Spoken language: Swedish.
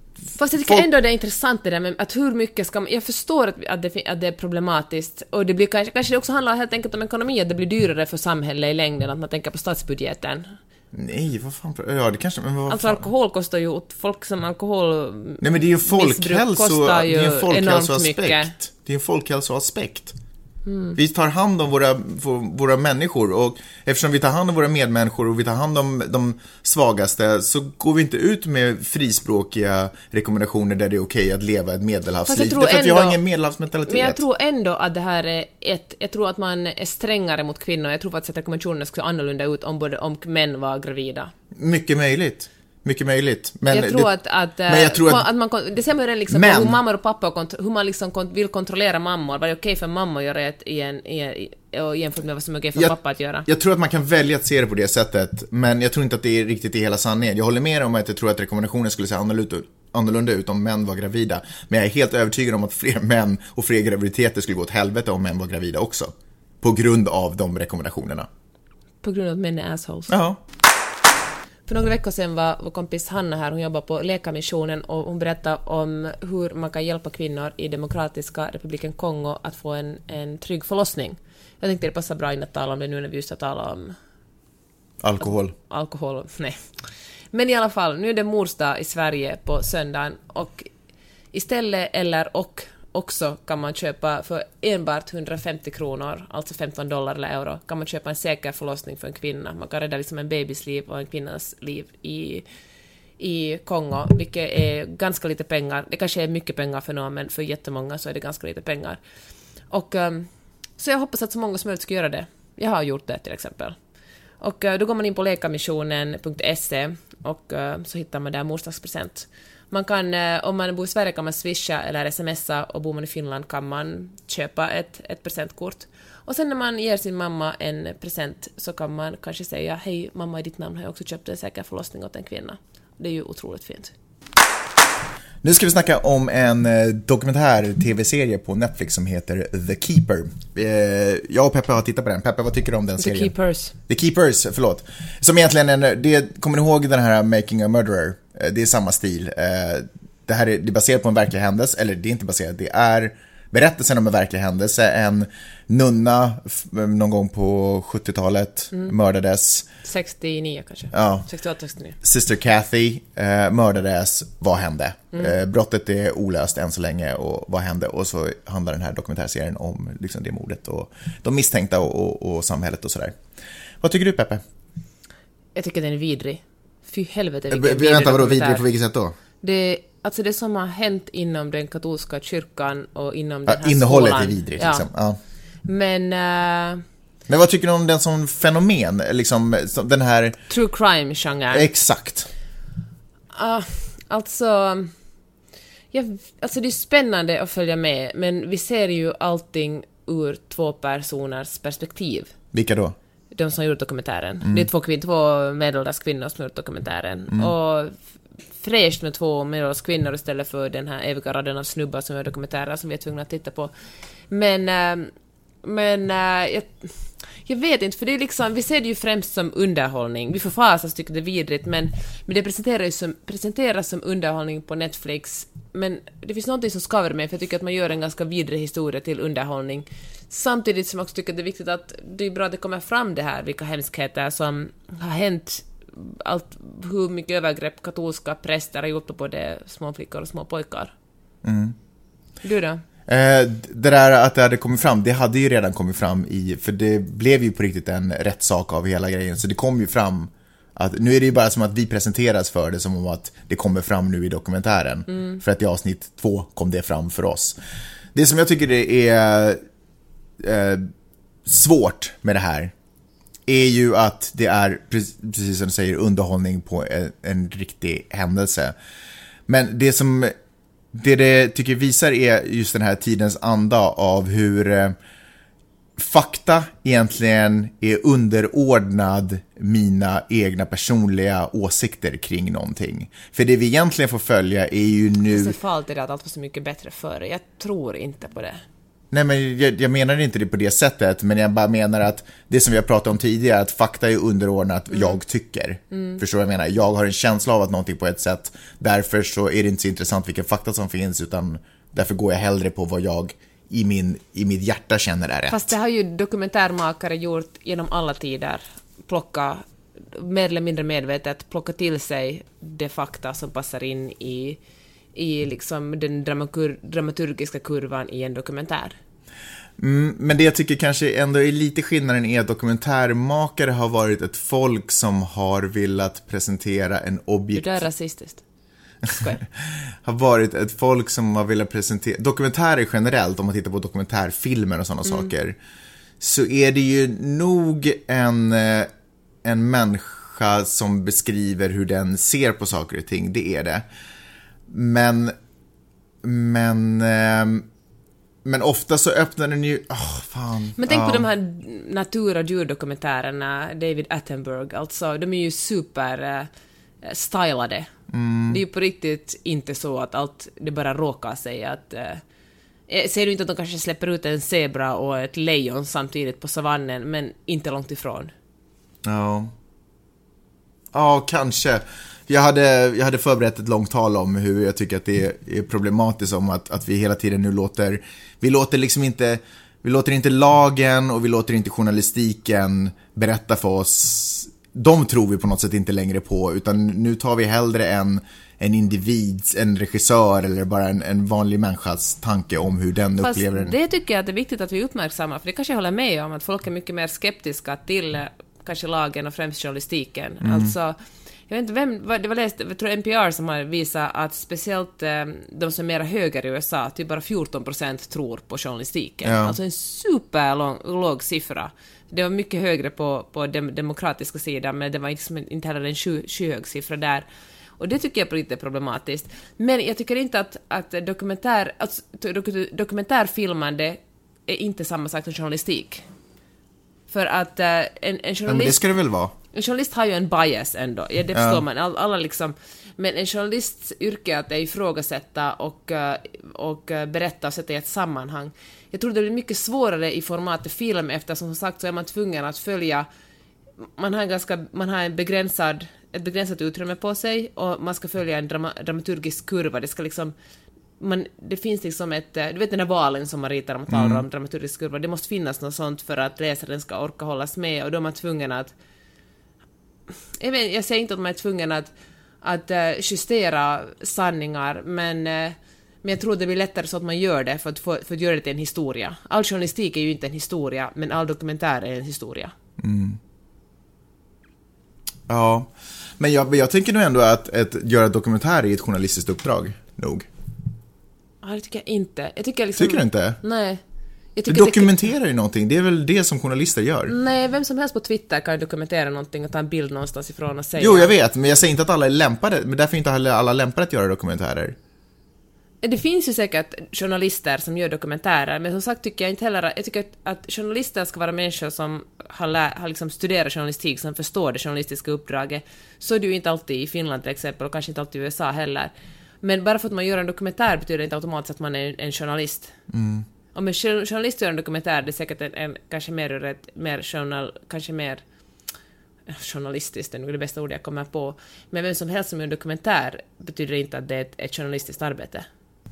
Fast jag tycker Folk- ändå det är intressant det där med att hur mycket ska man... Jag förstår att, att, det, att det är problematiskt och det blir kanske, kanske det också handlar helt enkelt om ekonomi, att det blir dyrare för samhället i längden, att man tänker på statsbudgeten. Nej, vad fan, ja det kanske, men vad Alltså fan. alkohol kostar ju folk som alkohol... Nej men det är ju folkhälso, det ju är en enormt folkhälsoaspekt. Det är en folkhälsoaspekt. Mm. Vi tar hand om våra, vå- våra människor och eftersom vi tar hand om våra medmänniskor och vi tar hand om de svagaste så går vi inte ut med frispråkiga rekommendationer där det är okej att leva ett medelhavsliv. Därför att vi har ingen medelhavsmentalitet. Men jag tror ändå att det här är ett... Jag tror att man är strängare mot kvinnor. Jag tror faktiskt att rekommendationerna skulle se annorlunda ut om, både, om män var gravida. Mycket möjligt. Mycket möjligt. Men jag tror det, att, att, men jag tror kon- att- man, det ser man ju redan liksom Men- hur mammor och pappor, kont- hur man liksom kont- vill kontrollera mammor. Vad är okej för mamma att göra ett, i en, i, och jämfört med vad som är okej för jag, pappa att göra. Jag tror att man kan välja att se det på det sättet, men jag tror inte att det är riktigt i hela sanningen. Jag håller med om att jag tror att rekommendationen skulle se annorlunda ut, annorlunda ut om män var gravida. Men jag är helt övertygad om att fler män och fler graviditeter skulle gå åt helvete om män var gravida också. På grund av de rekommendationerna. På grund av att män är assholes. Ja. För några veckor sedan var vår kompis Hanna här, hon jobbar på Läkarmissionen och hon berättade om hur man kan hjälpa kvinnor i Demokratiska republiken Kongo att få en, en trygg förlossning. Jag tänkte det passar bra in att tala om det nu när vi just har talat om Alkohol. alkohol. Nej. Men i alla fall, nu är det mors dag i Sverige på söndagen och istället eller och också kan man köpa för enbart 150 kronor, alltså 15 dollar eller euro, kan man köpa en säker förlossning för en kvinna. Man kan rädda liksom en babys liv och en kvinnas liv i, i Kongo, vilket är ganska lite pengar. Det kanske är mycket pengar för någon, men för jättemånga så är det ganska lite pengar. Och, ehm, så jag hoppas att så många som möjligt ska göra det. Jag har gjort det till exempel. Och eh, då går man in på läkarmissionen.se och eh, så hittar man där morsdagspresent. Man kan, eh, om man bor i Sverige kan man swisha eller smsa och bor man i Finland kan man köpa ett, ett presentkort. Och sen när man ger sin mamma en present så kan man kanske säga hej mamma i ditt namn har jag också köpt en säker förlossning åt en kvinna. Det är ju otroligt fint. Nu ska vi snacka om en eh, dokumentär-tv-serie på Netflix som heter The Keeper. Eh, Jag och Peppe har tittat på den. Peppe, vad tycker du om den The serien? Keepers. The Keepers, förlåt. Som egentligen en, det, kommer ni ihåg den här Making a Murderer? Eh, Det är samma stil. Det här är, det är baserat på en verklig händelse, eller det är inte baserat, det är berättelsen om en verklig händelse. En nunna någon gång på 70-talet mördades. 69 kanske? Ja. 68, 69. Syster Kathy eh, mördades, vad hände? Eh, brottet är olöst än så länge och vad hände? Och så handlar den här dokumentärserien om liksom, det mordet och de misstänkta och, och, och samhället och sådär. Vad tycker du Peppe? Jag tycker den är vidrig. Fy helvete Eh, vilken v- Vänta, vadå vidrig på vilket sätt då? Det, alltså det som har hänt inom den katolska kyrkan och inom den här innehållet skolan. är vidrigt liksom. Ja. Men uh, Men vad tycker du om den som fenomen? Liksom, som den här... true crime-genren. Exakt. Ah, alltså... Jag, alltså det är spännande att följa med, men vi ser ju allting ur två personers perspektiv. Vilka då? De som gjort dokumentären. Mm. Det är två, kvin- två medelålders kvinnor som gjort dokumentären. Mm. Och fräscht med två medelålders kvinnor istället för den här eviga raden av snubbar som gör dokumentärer som vi är tvungna att titta på. Men... eh, men eh, jag, jag vet inte, för det är liksom, vi ser det ju främst som underhållning. Vi förfasas tycker det är vidrigt, men, men det presenteras, som, presenteras som underhållning på Netflix. Men det finns någonting som skaver mig, för jag tycker att man gör en ganska vidrig historia till underhållning. Samtidigt som jag också tycker att det är viktigt att det är bra att det kommer fram det här, vilka hemskheter som har hänt allt, hur mycket övergrepp katolska präster har gjort på både små flickor och små pojkar. Du då? Eh, det där att det hade kommit fram, det hade ju redan kommit fram i, för det blev ju på riktigt en rättssak av hela grejen, så det kom ju fram att, nu är det ju bara som att vi presenteras för det som om att det kommer fram nu i dokumentären. För att i avsnitt två kom det fram för oss. Det som jag tycker det är eh, svårt med det här, är ju att det är, precis som du säger, underhållning på en, en riktig händelse. Men det som det det tycker visar är just den här tidens anda av hur eh, fakta egentligen är underordnad mina egna personliga åsikter kring någonting. För det vi egentligen får följa är ju nu... Så fallt är det att allt var så mycket bättre förr. Jag tror inte på det. Nej, men jag, jag menar inte det på det sättet, men jag bara menar att det som vi har pratat om tidigare, att fakta är underordnat mm. jag tycker. Mm. Förstår du vad jag menar? Jag har en känsla av att någonting på ett sätt, därför så är det inte så intressant vilken fakta som finns, utan därför går jag hellre på vad jag i, min, i mitt hjärta känner är rätt. Fast det har ju dokumentärmakare gjort genom alla tider, plocka mer eller mindre medvetet plocka till sig de fakta som passar in i i liksom den dramakur, dramaturgiska kurvan i en dokumentär. Mm, men det jag tycker kanske ändå är lite skillnaden är att dokumentärmakare har varit ett folk som har velat presentera en objekt... Det där är rasistiskt. har varit ett folk som har velat presentera, dokumentärer generellt, om man tittar på dokumentärfilmer och sådana mm. saker, så är det ju nog en, eh, en människa som beskriver hur den ser på saker och ting, det är det. Men, men, eh, men ofta så öppnar den ju, oh, fan. Men tänk ja. på de här natur och djurdokumentärerna, David Attenborough, alltså de är ju super eh, stylade. Mm. Det är ju på riktigt inte så att allt, det bara råkar sig att eh, eh, Ser du inte att de kanske släpper ut en zebra och ett lejon samtidigt på savannen, men inte långt ifrån? Ja. Ja, kanske. Jag hade, jag hade förberett ett långt tal om hur jag tycker att det är problematiskt om att, att vi hela tiden nu låter, vi låter liksom inte, vi låter inte lagen och vi låter inte journalistiken berätta för oss. De tror vi på något sätt inte längre på, utan nu tar vi hellre en, en individ, en regissör eller bara en, en vanlig människas tanke om hur den Fast upplever den. det tycker jag att det är viktigt att vi uppmärksammar, för det kanske jag håller med om, att folk är mycket mer skeptiska till kanske lagen och främst journalistiken. Mm. Alltså, jag vet inte vem, det var läst, jag tror NPR som har visat att speciellt eh, de som är mera höger i USA, typ bara 14 procent tror på journalistiken. Ja. Alltså en superlåg siffra. Det var mycket högre på, på den demokratiska sidan, men det var liksom inte heller en sky, skyhög siffra där. Och det tycker jag är lite problematiskt. Men jag tycker inte att, att dokumentär, alltså, dokumentärfilmande är inte samma sak som journalistik. För att uh, en, en journalist... Ja, men det ska det väl vara? En journalist har ju en bias ändå, ja, det förstår ja. man. All, alla liksom... Men en journalists yrke är att ifrågasätta och, uh, och uh, berätta och sätta i ett sammanhang. Jag tror det blir mycket svårare i formatet film eftersom som sagt så är man tvungen att följa... Man har en ganska... Man har en begränsad ett begränsat utrymme på sig och man ska följa en drama, dramaturgisk kurva. Det ska liksom man, det finns liksom ett, du vet den där valen som man ritar om talar mm. om dramaturgisk kurva, det måste finnas något sånt för att läsaren ska orka hållas med och då är man tvungen att... Jag, vet, jag säger inte att man är tvungen att, att uh, justera sanningar, men, uh, men jag tror det blir lättare så att man gör det för att, för, för att göra det till en historia. All journalistik är ju inte en historia, men all dokumentär är en historia. Mm. Ja, men jag, jag tänker nog ändå att, att göra dokumentär är ett journalistiskt uppdrag, nog. Ja, det tycker jag inte. Jag tycker liksom... Tycker du inte? Nej. Du dokumenterar det... ju någonting, det är väl det som journalister gör? Nej, vem som helst på Twitter kan ju dokumentera någonting och ta en bild någonstans ifrån och säga... Jo, jag vet, men jag säger inte att alla är lämpade, men därför är inte alla lämpade att göra dokumentärer. Det finns ju säkert journalister som gör dokumentärer, men som sagt tycker jag inte heller jag tycker att journalister ska vara människor som har, lä, har liksom studerat journalistik, som förstår det journalistiska uppdraget. Så är det ju inte alltid i Finland till exempel, och kanske inte alltid i USA heller. Men bara för att man gör en dokumentär betyder det inte automatiskt att man är en, journalist. Mm. Om en journalist gör en dokumentär, det är säkert en, en kanske mer ur ett, mer journal, kanske mer eh, journalistiskt, det är nog det bästa ordet jag kommer på. Men vem som helst som gör en dokumentär betyder inte att det är ett, ett journalistiskt arbete.